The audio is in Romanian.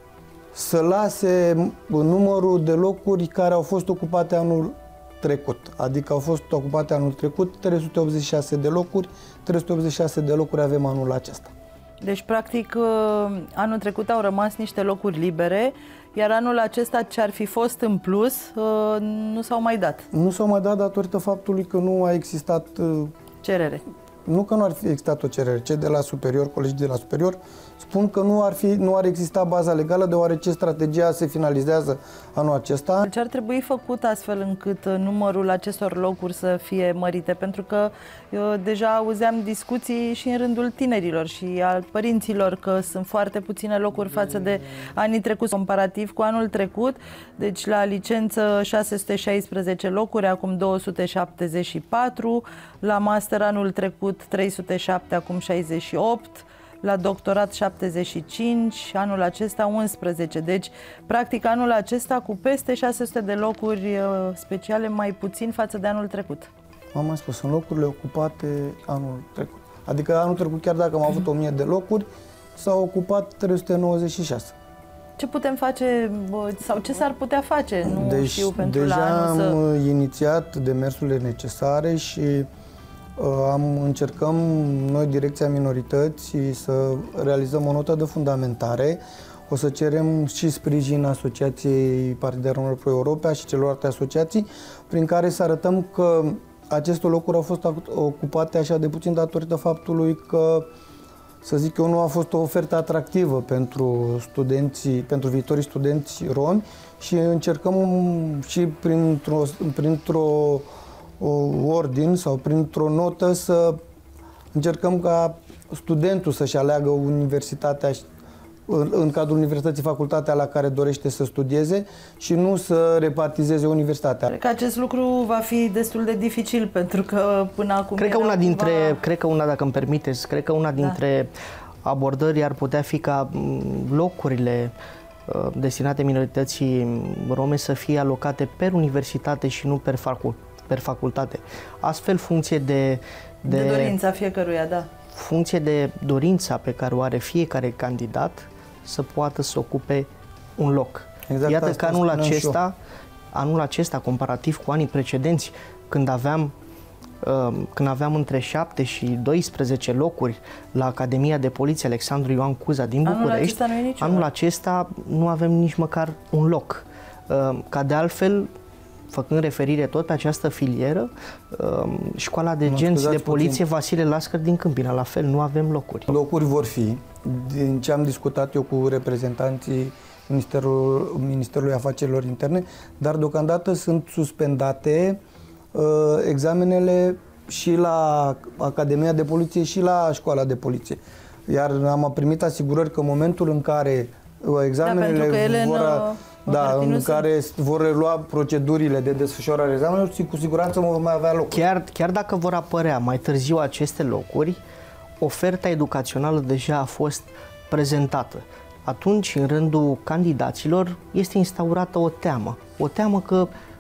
să lase numărul de locuri care au fost ocupate anul trecut. Adică au fost ocupate anul trecut 386 de locuri, 386 de locuri avem anul acesta. Deci, practic, uh, anul trecut au rămas niște locuri libere iar anul acesta ce ar fi fost în plus uh, nu s-au mai dat. Nu s-au mai dat datorită faptului că nu a existat uh, cerere. Nu că nu ar fi existat o cerere, cei de la superior, colegii de la superior, spun că nu ar, fi, nu ar exista baza legală deoarece strategia se finalizează anul acesta. Ce ar trebui făcut astfel încât numărul acestor locuri să fie mărite? Pentru că eu deja auzeam discuții și în rândul tinerilor și al părinților că sunt foarte puține locuri față de anii trecuți, comparativ cu anul trecut. Deci la licență 616 locuri, acum 274, la master anul trecut 307, acum 68, la doctorat 75, anul acesta 11. Deci, practic, anul acesta cu peste 600 de locuri uh, speciale, mai puțin față de anul trecut. Am mai spus, în locurile ocupate anul trecut. Adică anul trecut, chiar dacă am avut 1000 de locuri, s-au ocupat 396. Ce putem face sau ce s-ar putea face? Nu deci, știu pentru deja la anul să... am inițiat demersurile necesare și Uh, am, încercăm noi, Direcția Minorității, să realizăm o notă de fundamentare. O să cerem și sprijin Asociației Partidelor Pro Europea și celorlalte asociații, prin care să arătăm că aceste locuri au fost ocupate așa de puțin datorită faptului că să zic eu, nu a fost o ofertă atractivă pentru studenții, pentru viitorii studenți romi și încercăm și printr-o, printr-o o ordin sau printr-o notă să încercăm ca studentul să-și aleagă universitatea în, în cadrul universității, facultatea la care dorește să studieze și nu să repartizeze universitatea. Cred că acest lucru va fi destul de dificil pentru că până acum Cred că una dintre, cumva... cred că una, dacă îmi permiteți, cred că una da. dintre da. abordări ar putea fi ca locurile uh, destinate minorității rome să fie alocate per universitate și nu per facultate per facultate. Astfel, funcție de... De, de dorința fiecăruia, da. Funcție de dorința pe care o are fiecare candidat să poată să ocupe un loc. Exact Iată că anul acesta, anul acesta, comparativ cu anii precedenți, când aveam um, când aveam între 7 și 12 locuri la Academia de Poliție Alexandru Ioan Cuza din Anul București, acesta nu e niciuna. anul acesta nu avem nici măcar un loc. Um, Ca de altfel, făcând referire tot pe această filieră, um, școala de Mă genți de scuzați poliție puțin. Vasile Lascăr din Câmpina, la fel, nu avem locuri. Locuri vor fi. Din ce am discutat eu cu reprezentanții Ministerul, Ministerului Afacerilor Interne, dar deocamdată sunt suspendate uh, examenele și la Academia de Poliție și la Școala de Poliție. Iar am primit asigurări că în momentul în care uh, examenele pentru că ele în, vor, uh, în da, hârtii nu în sunt. care vor relua procedurile de desfășurare a examenelor, și cu siguranță vom mai avea loc. Chiar, chiar dacă vor apărea mai târziu aceste locuri, oferta educațională deja a fost prezentată. Atunci, în rândul candidaților, este instaurată o teamă. O teamă că